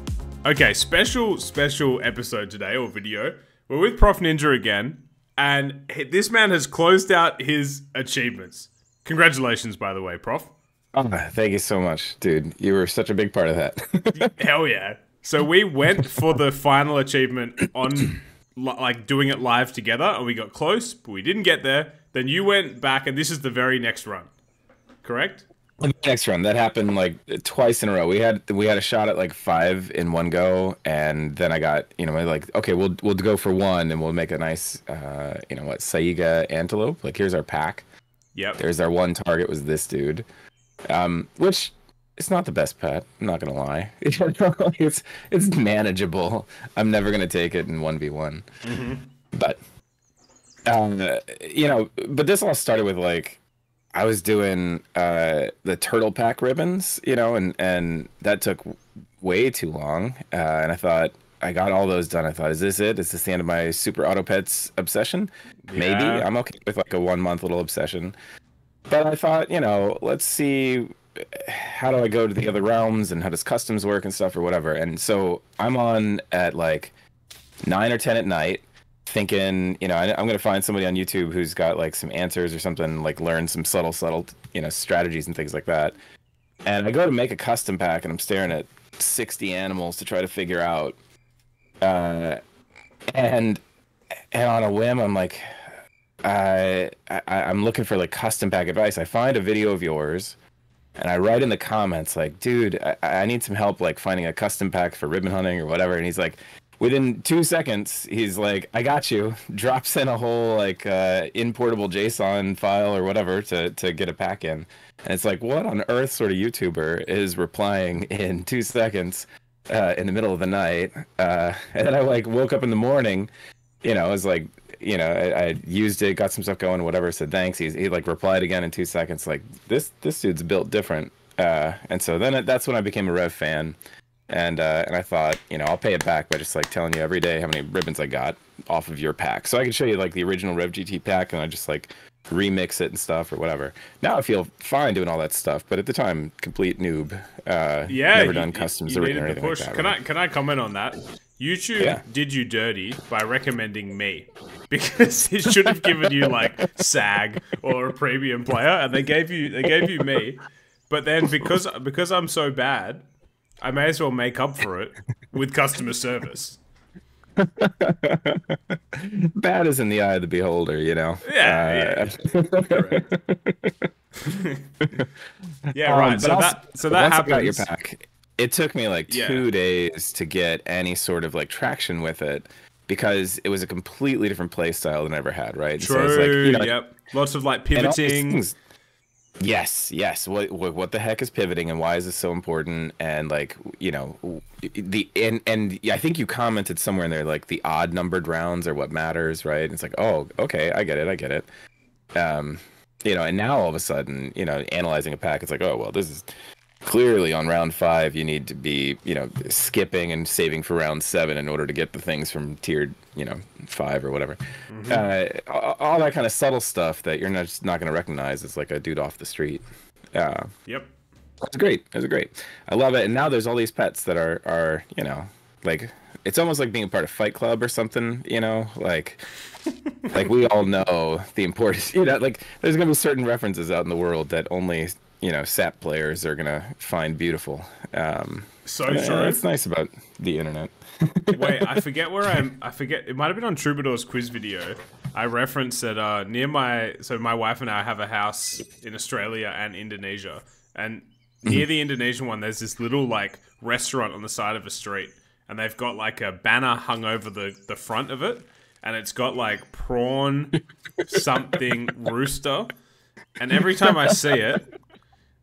Okay, special, special episode today, or video. We're with Prof Ninja again, and this man has closed out his achievements. Congratulations, by the way, Prof. Oh, thank you so much, dude. You were such a big part of that. Hell yeah. So we went for the final achievement on like doing it live together and we got close, but we didn't get there. Then you went back and this is the very next run. Correct? Next run that happened like twice in a row. We had we had a shot at like five in one go, and then I got you know like okay we'll we'll go for one and we'll make a nice uh, you know what Saiga antelope. Like here's our pack. Yep. There's our one target was this dude, um, which it's not the best pet. I'm not gonna lie. it's it's manageable. I'm never gonna take it in one v one, mm-hmm. but um, you know, but this all started with like I was doing uh, the turtle pack ribbons, you know, and and that took way too long. Uh, and I thought I got all those done. I thought, is this it? Is this the end of my super auto pets obsession? Yeah. Maybe I'm okay with like a one month little obsession. But I thought, you know, let's see how do I go to the other realms and how does customs work and stuff or whatever. And so I'm on at like nine or ten at night thinking, you know, I, am going to find somebody on YouTube who's got like some answers or something, like learn some subtle, subtle, you know, strategies and things like that. And I go to make a custom pack and I'm staring at 60 animals to try to figure out. Uh, and and on a whim, I'm like, I, I I'm looking for like custom pack advice. I find a video of yours. And I write in the comments like, dude, I, I need some help like finding a custom pack for ribbon hunting or whatever. And he's like, within two seconds he's like i got you. Drops in a whole like uh, importable json file or whatever to, to get a pack in. And it's like what on earth sort of youtuber is replying in two seconds uh, in the middle of the night? Uh, and then i like woke up in the morning you know i was like you know I, I, used it got some stuff going whatever said thanks. He's, he like replied again in two seconds like this this dude's built different. Uh, and so then that's when i became a rev fan and uh, and I thought, you know, I'll pay it back by just like telling you every day how many ribbons I got off of your pack. So I can show you like the original Rev GT pack, and I just like remix it and stuff or whatever. Now I feel fine doing all that stuff, but at the time, complete noob. Uh, yeah, never done customs or anything push. like that. Can right? I can I comment on that? YouTube yeah. did you dirty by recommending me because it should have given you like SAG or a premium player, and they gave you they gave you me. But then because because I'm so bad, I may as well make up for it with customer service. Bad is in the eye of the beholder, you know. Yeah, uh, yeah. yeah, right. Um, so also, that so that happens. got your pack. It took me like yeah. two days to get any sort of like traction with it because it was a completely different play style than I ever had. Right. True. So like, you know, yep. Lots of like pivoting. Yes, yes. What, what what the heck is pivoting and why is this so important? And like you know the and and I think you commented somewhere in there like the odd numbered rounds are what matters, right? And it's like oh okay, I get it, I get it. Um, you know, and now all of a sudden, you know, analyzing a pack, it's like oh well, this is clearly on round five you need to be you know skipping and saving for round seven in order to get the things from tiered you know five or whatever. Mm-hmm. uh, all that kind of subtle stuff that you're not just not going to recognize as like a dude off the street. Uh, yep. it's great. It's great. I love it. And now there's all these pets that are are you know like it's almost like being a part of fight club or something you know? Like like we all know the importance you know like there's gonna be certain references out in the world that only you know sap players are gonna find beautiful. Um, so true. It's nice about the internet. Wait, I forget where I'm. I forget. It might have been on Troubadour's quiz video. I referenced that uh, near my. So my wife and I have a house in Australia and Indonesia, and near the Indonesian one, there's this little like restaurant on the side of a street, and they've got like a banner hung over the the front of it, and it's got like prawn something rooster, and every time I see it,